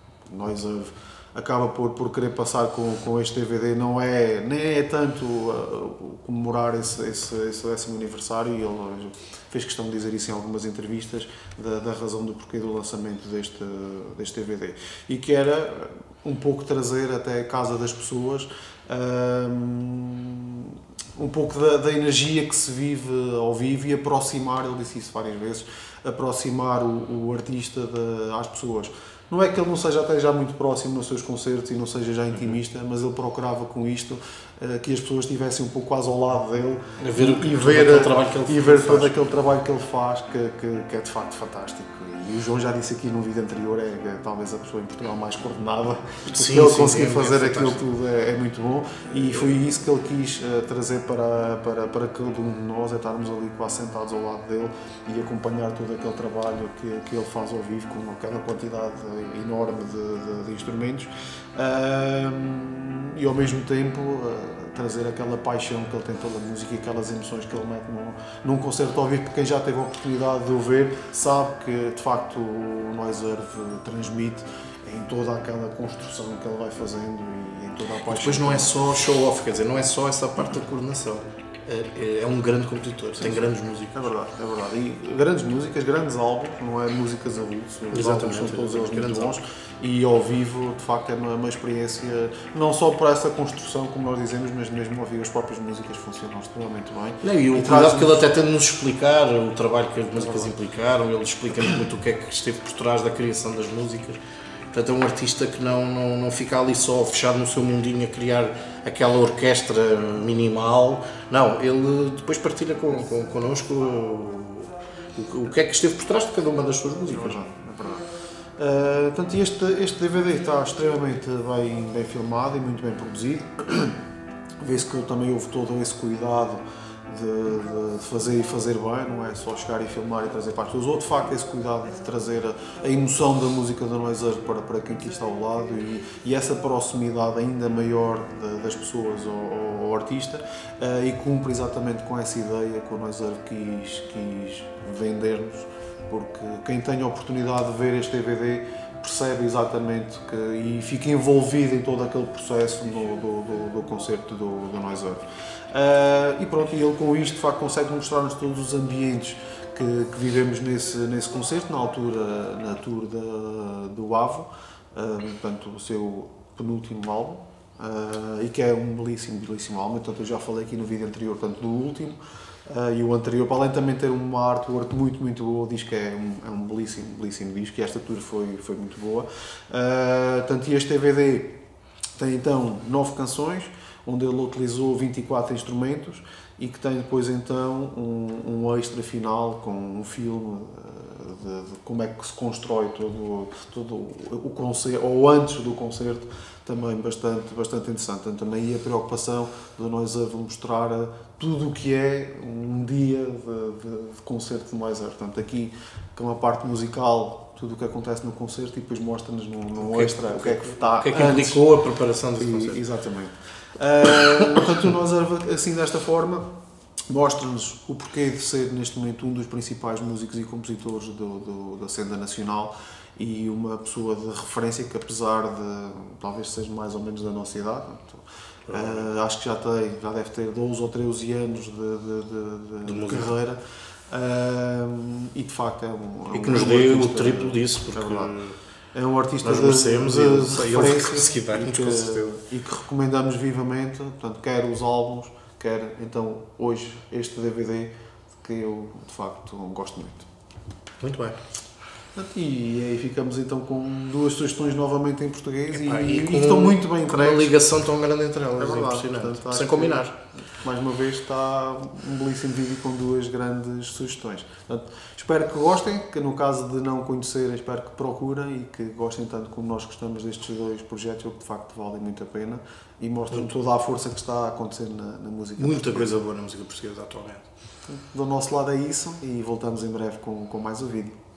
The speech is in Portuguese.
Noiser acaba por, por querer passar com, com este DVD não é nem é tanto uh, comemorar esse, esse, esse décimo aniversário. E ele fez questão de dizer isso em algumas entrevistas da, da razão do porquê do lançamento deste, deste DVD e que era um pouco trazer até a casa das pessoas um, pouco da, da, energia que se vive ao vivo e aproximar, ele disse isso várias vezes, aproximar o, o artista de, às pessoas não é que ele não seja até já muito próximo nos seus concertos e não seja já intimista, mas ele procurava com isto uh, que as pessoas estivessem um pouco quase ao lado dele ver e, e ver, e ver todo aquele trabalho que ele faz, que, que, que é de facto fantástico. E o João já disse aqui no vídeo anterior, é, é talvez a pessoa em Portugal mais coordenada, sim, ele conseguir é, fazer é aquilo tudo é, é, muito bom. E foi isso que ele quis uh, trazer para, para, para cada um de nós, é estarmos ali quase sentados ao lado dele e acompanhar todo aquele trabalho que, que ele faz ao vivo com aquela quantidade enorme de, de, de instrumentos e ao mesmo tempo uh, trazer aquela paixão que ele tem pela música e aquelas emoções que ele mete num, num concerto ao vivo, porque quem já teve a oportunidade de o ver sabe que de facto o Noise Earth transmite em toda aquela construção que ele vai fazendo e em toda a paixão. E depois não é só show-off, quer dizer, não é só essa parte da coordenação. É, é, um grande compositor, sim, tem sim. grandes músicas. É verdade, é verdade. E grandes músicas, grandes álbuns, não é músicas avulsos. Os Exatamente, álbuns são todos eles muito bons. E ao vivo, de facto, é uma, uma, experiência, não só para essa construção, como nós dizemos, mas mesmo ouvir as próprias músicas funcionam extremamente bem. Não, e o e cuidado que ele até tem de nos explicar o trabalho que as músicas implicaram, ele explica muito o que é que esteve por trás da criação das músicas. Portanto, é um artista que não, não, não fica ali só fechado no seu mundinho a criar aquela orquestra minimal. Não, ele depois partilha com, com, connosco o, o, que é que esteve por trás de cada uma das suas músicas. Uh, portanto, este, este DVD está extremamente bem, bem filmado e muito bem produzido. Vê-se que também houve todo esse cuidado de, de, fazer e fazer bem, não é só chegar e filmar e trazer para as pessoas, ou de facto esse cuidado de trazer a, a emoção da música da Noiser para, para quem aqui está ao lado e, e essa proximidade ainda maior de, das pessoas ao, ao artista uh, e cumpre exatamente com essa ideia que o Noiser quis, quis vender-nos, porque quem tem a oportunidade de ver este DVD percebe exatamente que, e fica envolvido em todo aquele processo no, do, do, do concerto do, do Noise Earth. Uh, e pronto, ele com isto de facto consegue mostrar-nos todos os ambientes que, que, vivemos nesse, nesse concerto, na altura, na tour da, do Avo, uh, portanto, o seu penúltimo álbum, uh, e que é um belíssimo, belíssimo álbum, portanto eu já falei aqui no vídeo anterior, portanto, do último, Uh, e o anterior, para além também ter uma artwork muito, muito boa, diz que é um, é um belíssimo, belíssimo disco. E esta tour foi, foi muito boa. Uh, tanto este DVD tem então nove canções, onde ele utilizou 24 instrumentos e que tem depois então um, um extra final com um filme de, de, como é que se constrói todo, todo o concerto, ou antes do concerto, também bastante, bastante interessante. Portanto, também a preocupação de nós a mostrar tudo o que é um dia de, de, de concerto de Moisés. Portanto, aqui com a parte musical, tudo o que acontece no concerto e depois mostra-nos num, num é extra o que é que está O que é que indicou a preparação desse concerto. Exatamente. Uh, portanto, nós assim desta forma mostra-nos o porquê de ser neste momento um dos principais músicos e compositores do, do, da cena nacional e uma pessoa de referência que apesar de talvez seja mais ou menos da nossa idade uh, acho que já tem já deve ter 12 ou 13 anos de, de, de, de carreira uh, e de facto é um, é e que nos deu o triplo disso porque é, é um artista nós merecemos de, de, de referência e, que, e que recomendamos vivamente portanto quer os álbuns quer então hoje este DVD que eu de facto gosto muito. Muito bem e aí ficamos então com duas sugestões novamente em português Epá, e, e, e estão muito bem entregues. Uma ligação tão grande entre elas, é verdade, impressionante. Portanto, Sem combinar. Que, mais uma vez está um belíssimo vídeo com duas grandes sugestões. Portanto, espero que gostem, que no caso de não conhecerem, espero que procurem e que gostem tanto como nós gostamos destes dois projetos, que de facto valem muito a pena e mostram toda a força que está a acontecer na, na música Muita portuguesa. coisa boa na música portuguesa atualmente. Do nosso lado é isso e voltamos em breve com, com mais um vídeo.